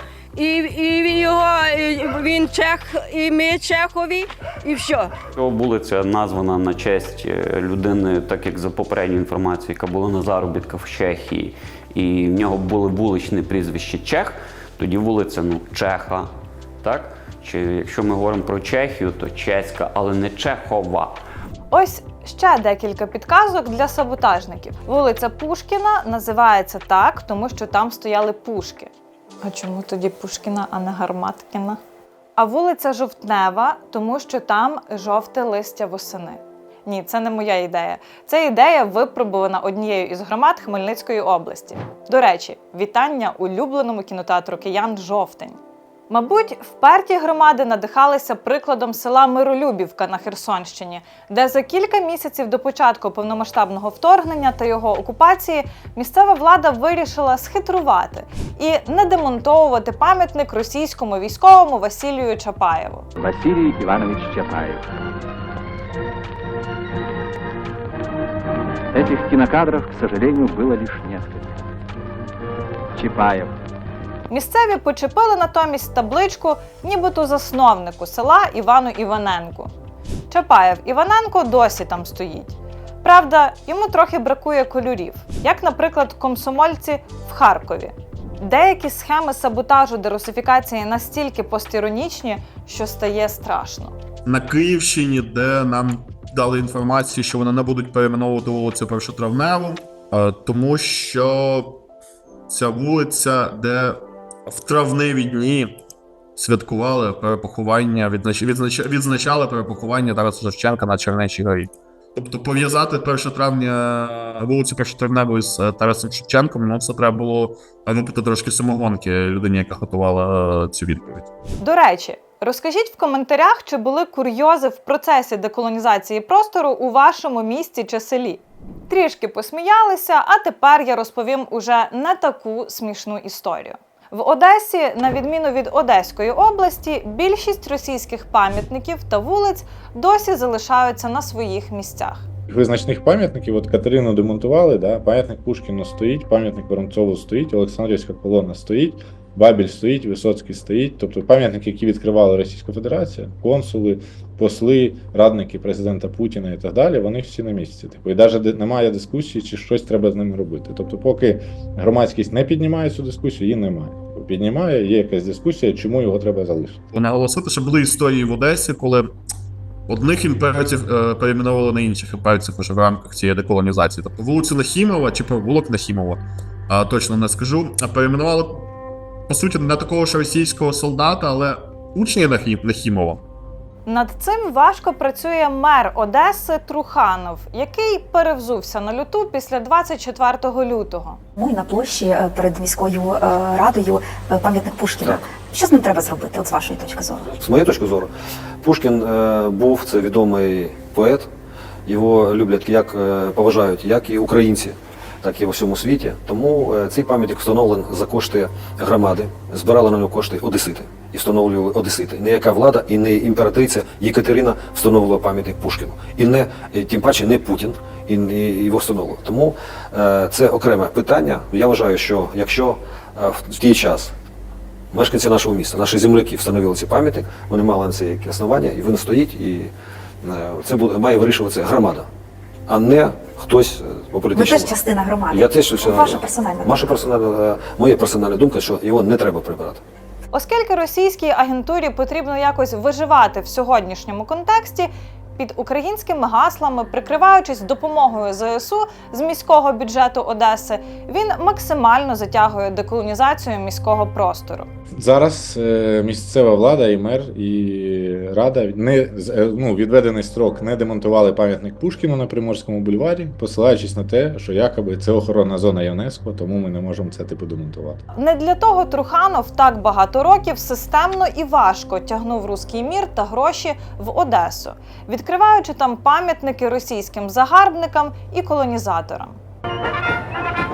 І, і його і він чех, і ми чехові, і все. Вулиця названа на честь е, людини, так як за попередньою інформацією, яка була на заробітках в Чехії, і в нього було вуличне прізвище Чех, тоді вулиця ну, Чеха. Так? Чи якщо ми говоримо про Чехію, то чеська, але не Чехова. Ось ще декілька підказок для саботажників. Вулиця Пушкіна називається так, тому що там стояли пушки. А чому тоді Пушкіна, а не Гарматкіна? А вулиця Жовтнева, тому що там жовте листя восени. Ні, це не моя ідея. Це ідея випробувана однією із громад Хмельницької області. До речі, вітання улюбленому кінотеатру киян Жовтень. Мабуть, вперті громади надихалися прикладом села Миролюбівка на Херсонщині, де за кілька місяців до початку повномасштабного вторгнення та його окупації місцева влада вирішила схитрувати і не демонтовувати пам'ятник російському військовому Василію Чапаєву. Василий Иванович Чапаев. Этих кинокадров, к сожалению, было лишь несколько. Чапаев. Місцеві почепили натомість табличку, нібито засновнику села Івану Іваненку. Чапаєв Іваненко досі там стоїть. Правда, йому трохи бракує кольорів, як, наприклад, комсомольці в Харкові. Деякі схеми саботажу дерусифікації настільки постіронічні, що стає страшно. на Київщині, де нам дали інформацію, що вони не будуть перейменовувати вулицю Першотравневу, е, тому що ця вулиця, де в травневі дні святкували перепоховання, відзнач... Відзнач... відзначали перепоховання Тараса Шевченка на Чернечій горі. Тобто пов'язати 1 травня вулицю 1 травневу з Тарасом Шевченком, ну це треба було е, випити трошки самогонки людині, яка готувала е, цю відповідь. До речі, розкажіть в коментарях, чи були курйози в процесі деколонізації простору у вашому місті чи селі. Трішки посміялися, а тепер я розповім уже не таку смішну історію. В Одесі, на відміну від Одеської області, більшість російських пам'ятників та вулиць досі залишаються на своїх місцях. Визначних пам'ятників, от Катерину демонтували, да, пам'ятник Пушкіну стоїть, пам'ятник Воронцову стоїть, Олександрівська колона стоїть, Бабіль стоїть, Висоцький стоїть. Тобто пам'ятники, які відкривали Російська Федерація, консули, посли, радники президента Путіна і так далі, вони всі на місці. Типу, і навіть немає дискусії, чи щось треба з ними робити. Тобто, поки громадськість не піднімає цю дискусію, її немає. Піднімає, є якась дискусія, чому його треба залишити. Наголосити, що були історії в Одесі, коли одних імперців е, перейменували на інших імперців уже в рамках цієї деколонізації. Тобто вулицю Нахімова чи провулок Нахімова, а, точно не скажу, а перейменували, по суті, не такого ж російського солдата, але учня Нахімова. Над цим важко працює мер Одеси Труханов, який перевзувся на люту після 24 лютого. Ну і на площі е, перед міською е, радою е, пам'ятник Пушкіна. Що з ним треба зробити, от з вашої точки зору? З моєї точки зору, Пушкін був це відомий поет. Його люблять як поважають як і українці, так і в усьому світі. Тому е, цей пам'ятник встановлений за кошти громади. Збирали на нього кошти одесити і встановлювали одесити. Не яка влада і не імператриця Єкатерина встановлювала пам'ятник Пушкіну. І не тим паче не Путін і, його встановив. Тому е, це окреме питання. Я вважаю, що якщо е, в- той час Мешканці нашого міста, наші земляки встановили цей пам'ятник, вони мали на це які основання, і він стоїть, і е, це буде, має вирішувати громада, а не хтось е, Ви політичному. теж частина громади. Я теж частина Ваша персональна. Ваша персональна, е, моя персональна думка, що його не треба прибирати. Оскільки російській агентурі потрібно якось виживати в сьогоднішньому контексті, під українськими гаслами, прикриваючись допомогою ЗСУ з міського бюджету Одеси, він максимально затягує деколонізацію міського простору. Зараз е, місцева влада і мер, і рада не е, ну, відведений строк не демонтували пам'ятник Пушкіну на Приморському бульварі, посилаючись на те, що якоби це охоронна зона ЮНЕСКО, тому ми не можемо це типу демонтувати. Не для того Труханов так багато років системно і важко тягнув руський мір та гроші в Одесу, відкриваючи там пам'ятники російським загарбникам і колонізаторам.